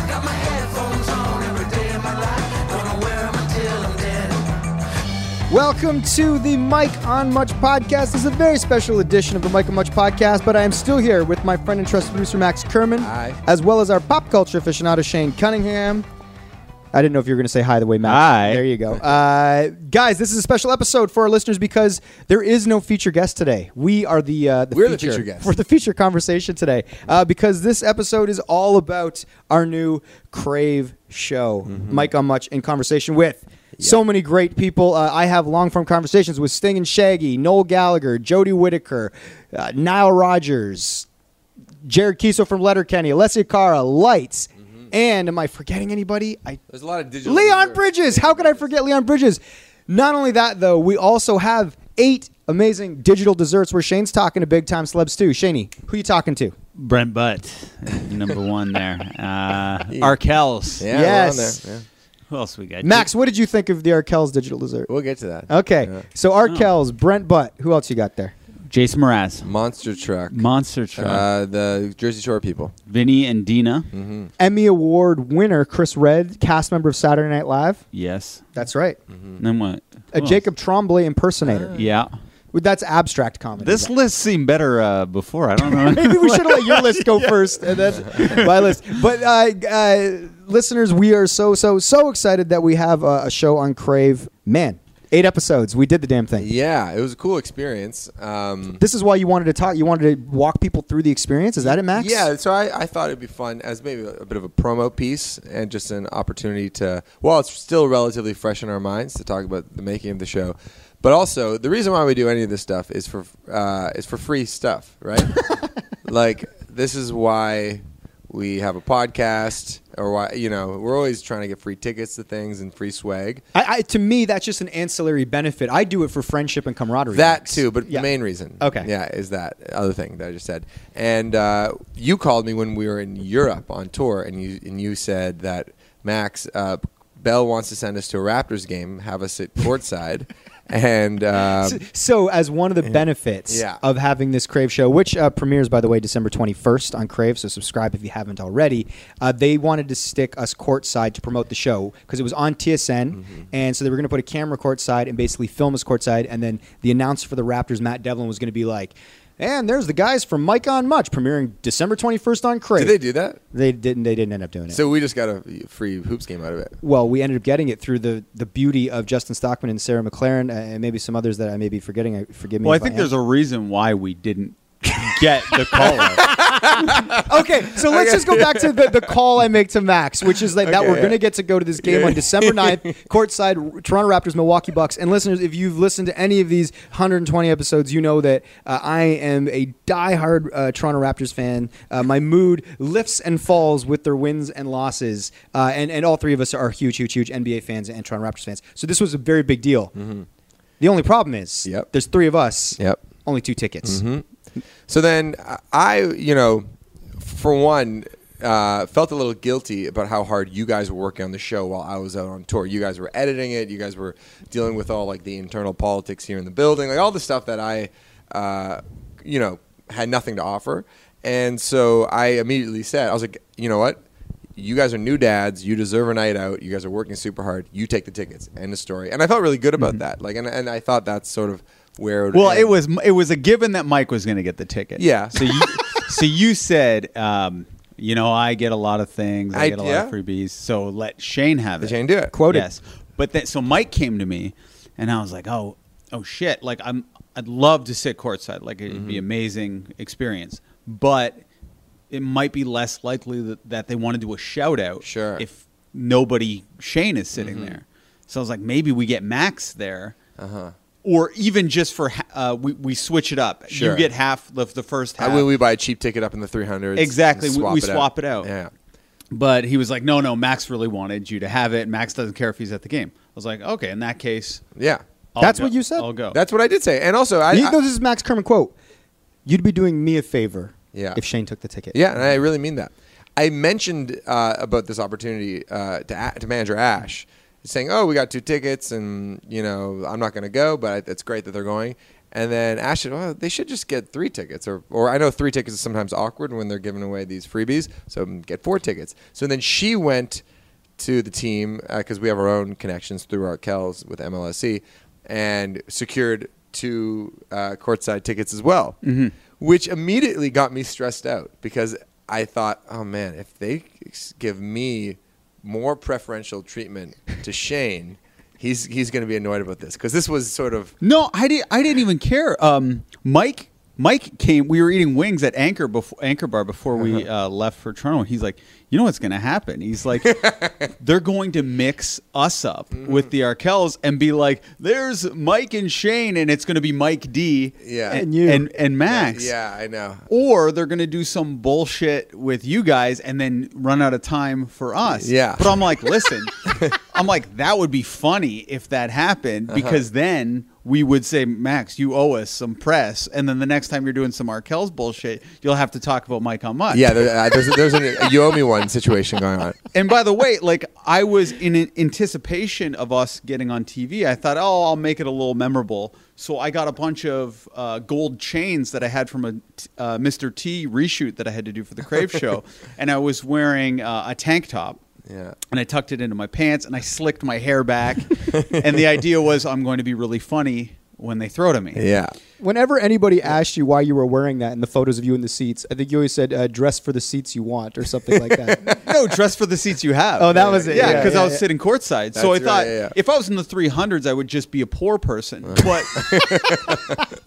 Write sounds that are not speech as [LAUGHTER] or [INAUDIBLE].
Welcome to the Mike on Much podcast. This is a very special edition of the Mike on Much podcast, but I am still here with my friend and trusted producer Max Kerman, Hi. as well as our pop culture aficionado Shane Cunningham. I didn't know if you were going to say hi the way Max. Hi. There you go. Uh, guys, this is a special episode for our listeners because there is no feature guest today. We are the uh, the We're the feature guest. for the feature conversation today uh, because this episode is all about our new Crave show, Mm-hmm. Mike on Much in conversation with. So many great people. Uh, I have long form conversations with Sting and Shaggy, Noel Gallagher, Jody Whittaker, uh, Nile Rodgers, Jared Kiso from Letterkenny, Alessia Cara, Lights. Mm-hmm. And am I forgetting anybody? I There's a lot of digital. Leon Bridges. How could I forget Leon Bridges? Not only that, though, we also have eight amazing digital desserts where Shane's talking to big time celebs too. Shaney, who you talking to? Brent Butt, number one [LAUGHS] there. Uh, Arkells. Yeah, Yes. we're on there. Yeah. Who else we got? Max, what did you think of the Arkells digital dessert? We'll get to that. Okay, Yeah. so Arkells, Brent Butt. Who else you got there? Jason Mraz. Monster Truck. Monster Truck. Uh, the Jersey Shore people. Vinny and Dina. Emmy Award winner Chris Red, cast member of Saturday Night Live. Yes. That's right. And then A what? Who else? Uh. Jacob Tremblay impersonator. Yeah. Well, That's abstract comedy. This list seemed better uh, before. I don't [LAUGHS] know. Maybe we should have let your list [LAUGHS] go first and then my list. But uh, uh, listeners, we are so so so excited that we have uh, a show on Crave. Man, eight episodes. We did the damn thing. Yeah, it was a cool experience. Um, This is why you wanted to talk. You wanted to walk people through the experience. Is that it, Max? yeah, so I, I thought it'd be fun as maybe a, bit of a promo piece and just an opportunity to, while it's still relatively fresh in our minds, to talk about the making of the show. But also, the reason why we do any of this stuff is for uh, is for free stuff, right? like this is why we have a podcast, or why you know we're always trying to get free tickets to things and free swag. I, I, to me, that's just an ancillary benefit. I do it for friendship and camaraderie. That Max. too, but Yeah. the main reason. Okay. Yeah, is that other thing that I just said. And uh, you called me when we were in Europe on tour, and you and you said that Max uh, Bell wants to send us to a Raptors game, have us [LAUGHS] sit courtside, and uh, So, so as one of the benefits Yeah. of having this Crave show, which uh, premieres by the way December 21st on Crave, so subscribe if you haven't already. Uh, they wanted to stick us courtside to promote the show because it was on TSN, Mm-hmm. and so they were going to put a camera courtside and basically film us courtside, and then the announcer for the Raptors, Matt Devlin, was going to be like. And there's the guys from Mike on Much premiering December 21st on Crave. did they do that? They didn't. They didn't end up doing it. So we just got a free hoops game out of it. Well, we ended up getting it through the the beauty of Justin Stockman and Sarah McLaren, uh, and maybe some others that I may be forgetting. I, forgive me. well, I if think am. there's a reason why we didn't get the call [LAUGHS] up. Okay, so let's just go back to the, the call I make to Max, which is like that Okay, we're yeah. going to get to go to this game on [LAUGHS] December 9th, courtside Toronto Raptors, Milwaukee Bucks. And listeners, if you've listened to any of these 120 episodes, you know that uh, I am a diehard uh, Toronto Raptors fan. Uh, my mood lifts and falls with their wins and losses. Uh, and, and all three of us are huge, huge, huge NBA fans and Toronto Raptors fans. So this was a very big deal. The only problem is Mm-hmm. Yep. there's three of us, Yep. Mm-hmm. only two tickets. So then I, you know, for one, uh, felt a little guilty about how hard you guys were working on the show while I was out on tour. You guys were editing it. You guys were dealing with all like the internal politics here in the building, like all the stuff that I, uh, you know, had nothing to offer. And so I immediately said, I was like, you know what? You guys are new dads. You deserve a night out. You guys are working super hard. You take the tickets. End of story. And I felt really good about that. Like, and, and I thought that's sort of where. would Mm-hmm. Well, it end. was it was a given that Mike was going to get the ticket. Yeah. So you, so you said, um, you know, I get a lot of things. I, I- get a lot of yeah. freebies. So let Shane have it. Shane do it. Quoted. Yes. But then, so Mike came to me, and I was like, oh, oh shit! Like I'm, I'd love to sit courtside. Like it'd Mm-hmm. be amazing experience. But it might be less likely that, that they want to do a shout out. Sure. Mm-hmm. If nobody Shane is sitting there, so I was like, maybe we get Max there. Uh Uh-huh. huh. Or even just for ha- uh, we we switch it up. Sure. You get half of the first half. I, we, we buy a cheap ticket up in the 300s. Exactly, and we- we swap it out. Yeah. But he was like, no, no, Max really wanted you to have it. Max doesn't care if he's at the game. I was like, okay, in that case, Yeah. I'll That's go. what you said? I'll go. That's what I did say. And also, I. you I- know, this is Max Kerman quote. You'd be doing me a favor Yeah. if Shane took the ticket. yeah, and I really mean that. I mentioned uh, about this opportunity uh, to, a- to manager Ash, saying, oh, we got two tickets, and, you know, I'm not going to go, but it's great that they're going. And then Ash said, well, they should just get three tickets. Or, or I know three tickets is sometimes awkward when they're giving away these freebies, so get four tickets. So then she uh, went to the team because we have our own connections through our Kells with MLSC. and secured two uh, courtside tickets as well, which immediately got me stressed out because I thought, oh man, if they ex- give me more preferential treatment to Shane, he's he's going to be annoyed about this because this was sort of No, I didn't. I didn't even care. Um, Mike, Mike came. We were eating wings at Anchor before Anchor Bar before we uh, left for Toronto. He's like, you know what's going to happen? He's [LAUGHS] like, they're going to mix us up with the Arkells and be like, there's Mike and Shane, and it's going to be Mike D, Yeah. and And you. and, and Max, uh, yeah, I know. Or they're gonna do some bullshit with you guys and then run out of time for us. Yeah. But I'm like, listen, [LAUGHS] I'm like, that would be funny if that happened Uh-huh. because then we would say, Max, you owe us some press, and then the next time you're doing some Arkell's bullshit, you'll have to talk about Mike on Mike. Yeah, there, uh, there's there's a you owe me one situation going on. And by the way, like I was in an- anticipation of us getting on TV. I thought, oh, I'll make it a little memorable. So I got a bunch of uh, gold chains that I had from a t- uh, Mr. T reshoot that I had to do for the Crave show, and I was wearing uh, a tank top. Yeah. And I tucked it into my pants and I slicked my hair back. and the idea was I'm going to be really funny when they throw it at me. Yeah. Whenever anybody asked you why you were wearing that and the photos of you in the seats, I think you always said uh, "dress for the seats you want" or something like [LAUGHS] that. no, dress for the seats you have. Oh, that was it. Yeah, Yeah, because yeah, I was yeah. sitting courtside. so I That's thought right, yeah. if I was in the 300s, I would just be a poor person. But